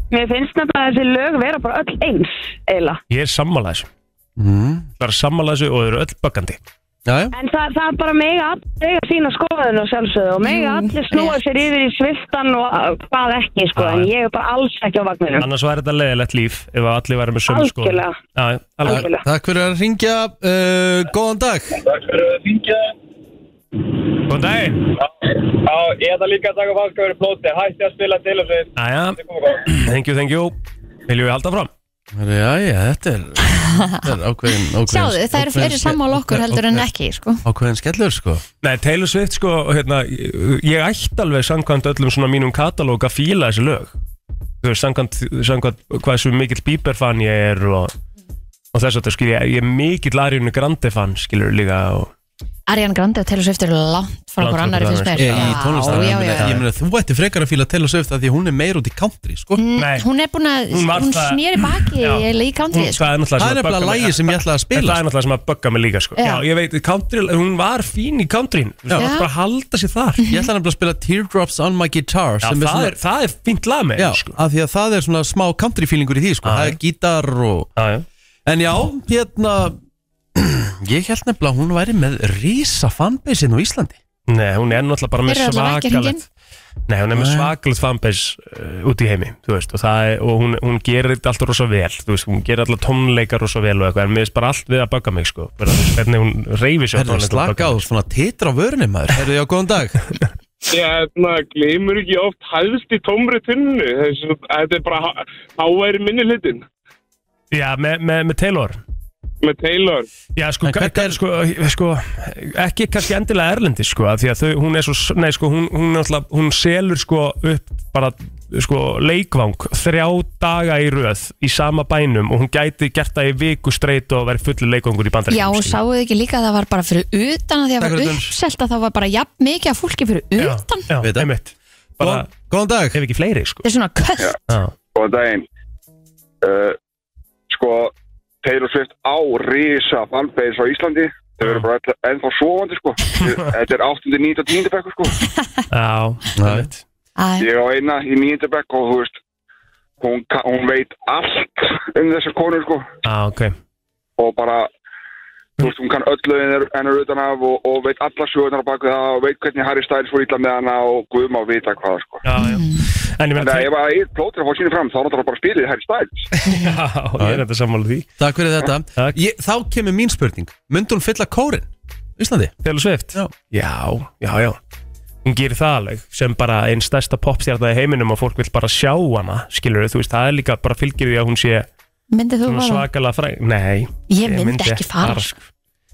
mér finnst nefnilega þessi lög vera bara öll eins, eiginlega. Ég er sammála þessu, Mm. það er sammála þessu og þau eru öll böggandi Já, já En það, það er bara mega allir eiga sína skoðun og sjálfsögðu og mega Jú, allir snúa rétt. sér yfir í sviftan og uh, hvað ekki, sko. Já, en já. ég er bara alls ekki á vagninum. Annars var þetta leiðilegt líf ef að allir væri með sömu sko Algjörlega. Já, alveg Algjörlega. Takk fyrir að ringja, uh, góðan dag Góðan daginn Já, ég ætla líka að taka falska verið plóti. Hætti að spila til og sveit. Jæja, Kom og kom. thank you, thank you Viljum við halda fram? Já, já, þetta er, þetta er ákveðin, ákveðin Sjáðu, það eru fleiri sammála okkur heldur en ekki sko. Ákveðin skellur, sko Nei, Taylor Swift sko, hérna, ég, ég ætti alveg samkvæmt öllum svona mínum katalóg að fíla þessi lög Þú veist, samkvæmt, samkvæmt hvað svo mikill Bieber-fan ég er og, og þess að það skilja, ég er mikill Ariana Grande-fan, skilur líka og, Ariana Grande og Taylor Swift eru langt frá Langt okkur frá annari hvor fyrst mér annarri, Ég, í tónlistar, Já, já, já. ég meina, þú ætti frekar að fíla Taylor Swift af því að hún er meir út í country, sko Mm, Nei. Hún er búin að, Hún var hún það- snýri baki Já. eiginlega í country Hún- sko. það er Það náttúrulega er sem að bugga nefnilega mig- lægi sem ég ætlaði að En spila það er náttúrulega sem að bugga mig líka sko. Já. Já, ég veit, country, hún var fín í countryn Þú Já. veist, bara halda sér þar Ég ætla nefnilega að spila Teardrops on my guitar Já, sem það, svona- er, það er fínt lag með Já, henni, sko. Ah, af því að það er svona smá country feelingur í því sko. Já, Það já. er gítar og Já, já. En já, hérna Ég held nefnilega að hún væri með rísa fanbase inn á Íslandi Nei, hún er náttúrulega bara með Þeir eru allavega ekki svakalegt Nei, hún er með Nei. svakalegt fanbase uh, út í heimi, þú veist, og, það er, og hún, hún gerir þetta alltaf rosa vel, þú veist, hún gerir alltaf tónleikar rosa vel og eitthvað, en mér finnst bara allt við að baka mig, sko, bara þú veist, hvernig hún reyfi sér á Herðu, tónleikum og slaka á, baggar mig. svona titra vörunni maður Herðu, já, góðan dag Hérna, gleymur ekki oft hæðst í tómri tunnu. Þessu, þetta er bara há- háværi minni hlutin Já, með, með, með Taylor. með Taylor. Já, sko, En hvert er... er- sko, sko, ekki kannski endilega erlendi, sko, af því að þau, hún er svo, s- nei, sko, hún, hún, alltaf, hún selur, sko, upp bara, sko, leikvang þrjá daga í röð í sama bænum og hún gæti gert það í viku streit og verið fullu leikvangur í bandaríkjum. Já, og skilur. sáu þið ekki líka að það var bara fyrir utan að því að Takk það fyrir var þetta. uppselt að það var bara jafn mikið að fólki fyrir Já, utan Já, Veit það. einmitt. Bara, Góðan- Góðan dag ef ekki fleiri, sko. Þetta er svona köll Já. Góðan daginn uh, Sko, Taylor Swift á Risa fanbase á Íslandi Þau eru bara ennþá- ennþá sofandi sko Þetta er 8. 9. 10. bekku sko Já, einmitt. Æ, Ég á eina í 9. bekku og þú veist hún, ka- hún veit allt um þessar konur sko Já, ok. og bara þú veist, hún kann öllu hennar, hennar utan af og, og veit alla sögurnar á baku það og veit hvernig Harry Styles fór illa með hana og guð má vita hvað sko Já, já. Mm. En ég En meina, það Taylor- ef að ég plótir að fá síni fram þá er náttúrulega bara spilið Harry Styles já, ég er þetta sammála því. Takk fyrir þetta Takk. ég, Þá kemur mín spurning Myndi hún fylla kórin? Íslandi? Taylor Swift? Já. Já, já, já. Hún gerir það alveg sem bara einn stærsta popstjarna í heiminum og fólk vil bara sjá hana, skilur þú veist, það er líka bara fylgir því að hún sé myndið þú svona bara? svakalega fræg. Nei. Ég myndi ekki fara. sko.